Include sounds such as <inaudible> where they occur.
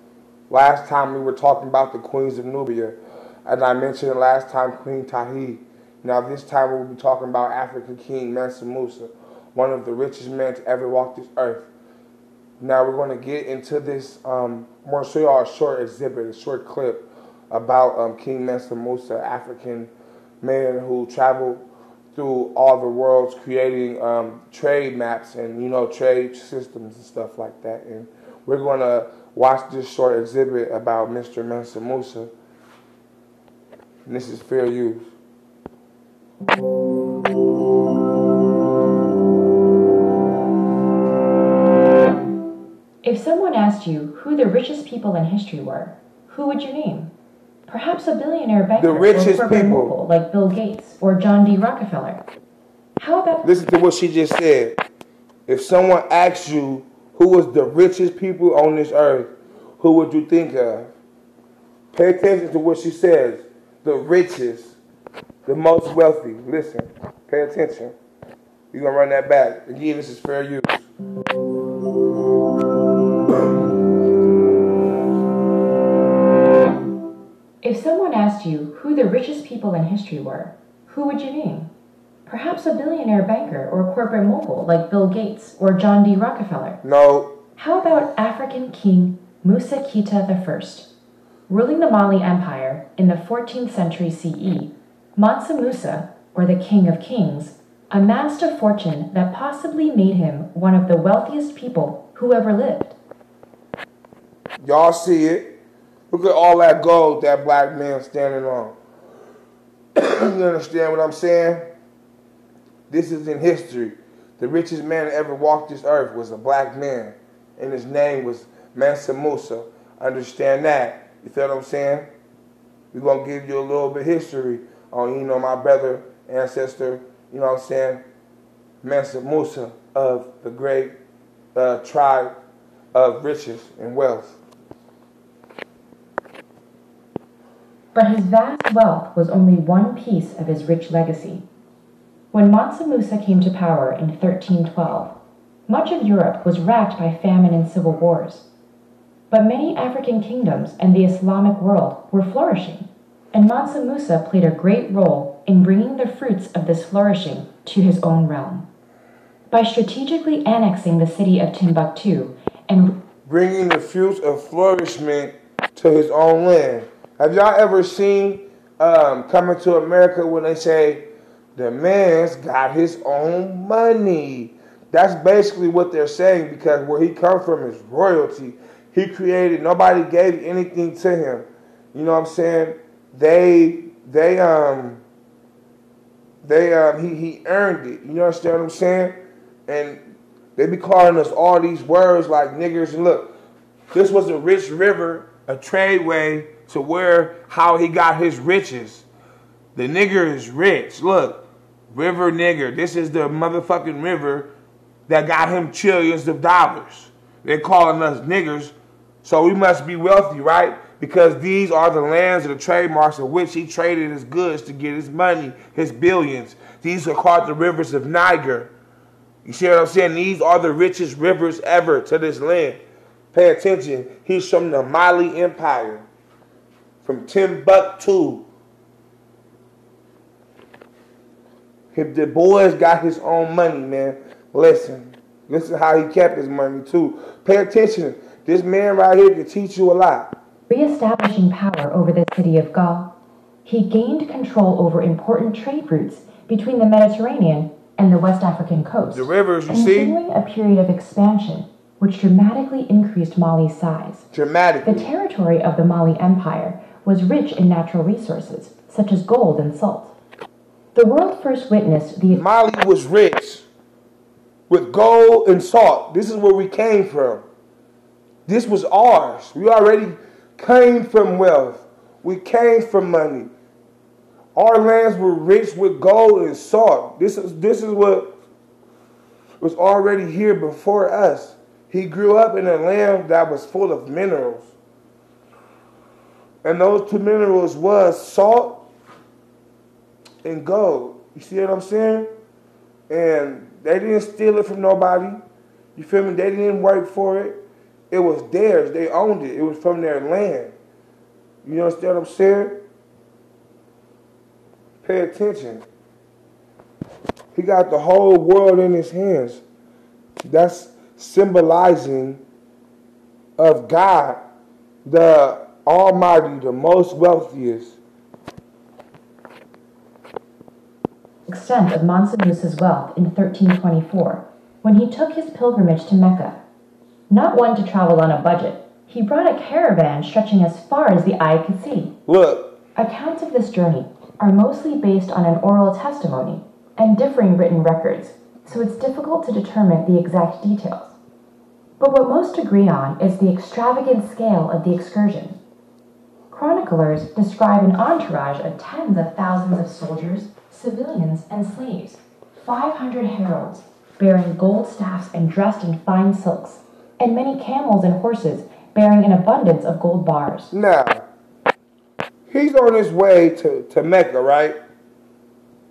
Last time we were talking about the queens of Nubia, and I mentioned last time Queen Tahi. Now this time we'll be talking about African King Mansa Musa, one of the richest men to ever walk this earth. Now we're going to get into this. Um, I'm going to show y'all a short exhibit, a short clip about um, King Mansa Musa, African man who traveled through all the worlds creating um, trade maps and you know trade systems and stuff like that. And we're going to watch this short exhibit about Mr. Mansa Musa. And this is fair use. If someone asked you who the richest people in history were, who would you name? Perhaps a billionaire banker The richest people. like Bill Gates or John D. Rockefeller. How about Listen to what she just said. If someone asks you who was the richest people on this earth, who would you think of? Pay attention to what she says. The richest, the most wealthy. Listen, pay attention. You're gonna run that back. Again, this is fair use. If someone asked you who the richest people in history were, who would you name? Perhaps a billionaire banker or corporate mogul like Bill Gates or John D. Rockefeller. No, How about African King Musa Keita I? Ruling the Mali Empire in the 14th century CE, Mansa Musa, or the King of Kings, amassed a fortune that possibly made him one of the wealthiest people who ever lived. y'all see it. Look at all that gold that black man standing on. <clears throat> you understand what I'm saying? This is in history. The richest man that ever walked this earth was a black man, and his name was Mansa Musa. Understand that? You feel what I'm saying? We're gonna give you a little bit history on, you know, my brother, ancestor, you know what I'm saying? Mansa Musa of the great uh, tribe of riches and wealth. But his vast wealth was only one piece of his rich legacy. When Mansa Musa came to power in 1312, much of Europe was racked by famine and civil wars. But many African kingdoms and the Islamic world were flourishing, and Mansa Musa played a great role in bringing the fruits of this flourishing to his own realm. By strategically annexing the city of Timbuktu and bringing the fruits of flourishment to his own land. Have y'all ever seen um, coming to America when they say the man's got his own money? That's basically what they're saying because where he come from is royalty. He created. Nobody gave anything to him. You know what I'm saying? They they um they um he he earned it. You understand what I'm saying? And they be calling us all these words like niggers. And look, this was a rich river, a tradeway to where how he got his riches. The nigger is rich. Look, river nigger. This is the motherfucking river that got him trillions of dollars. They're calling us niggers, so we must be wealthy, right? Because these are the lands of the trademarks of which he traded his goods to get his money, his billions. These are called the rivers of Niger. You see what I'm saying? These are the richest rivers ever to this land. Pay attention. He's from the Mali Empire, from Timbuktu. If the boys got his own money, man, listen. this is how he kept his money too. Pay attention. This man right here can teach you a lot. Re-establishing power over the city of Gao, he gained control over important trade routes between the Mediterranean and the West African coast. The rivers, you see? continuing a period of expansion, which dramatically increased Mali's size. Dramatically. The territory of the Mali Empire was rich in natural resources, such as gold and salt. The world first witnessed the Mali was rich with gold and salt. This is where we came from. This was ours. We already came from wealth. We came from money. Our lands were rich with gold and salt. This is this is what was already here before us. He grew up in a land that was full of minerals. And those two minerals was salt and gold. You see what I'm saying? And they didn't steal it from nobody. You feel me? They didn't work for it. It was theirs. They owned it. It was from their land. You understand what I'm saying? Pay attention. He got the whole world in his hands. That's symbolizing of God, the Almighty, the most wealthiest. Extent of Mansa Musa's wealth in 1324, when he took his pilgrimage to Mecca. Not one to travel on a budget, he brought a caravan stretching as far as the eye could see. Look. Accounts of this journey are mostly based on an oral testimony and differing written records, so it's difficult to determine the exact details. But what most agree on is the extravagant scale of the excursion. Chroniclers describe an entourage of tens of thousands of soldiers, civilians, and slaves, 500 heralds, bearing gold staffs and dressed in fine silks, and many camels and horses bearing an abundance of gold bars. Now, he's on his way to, to Mecca, right?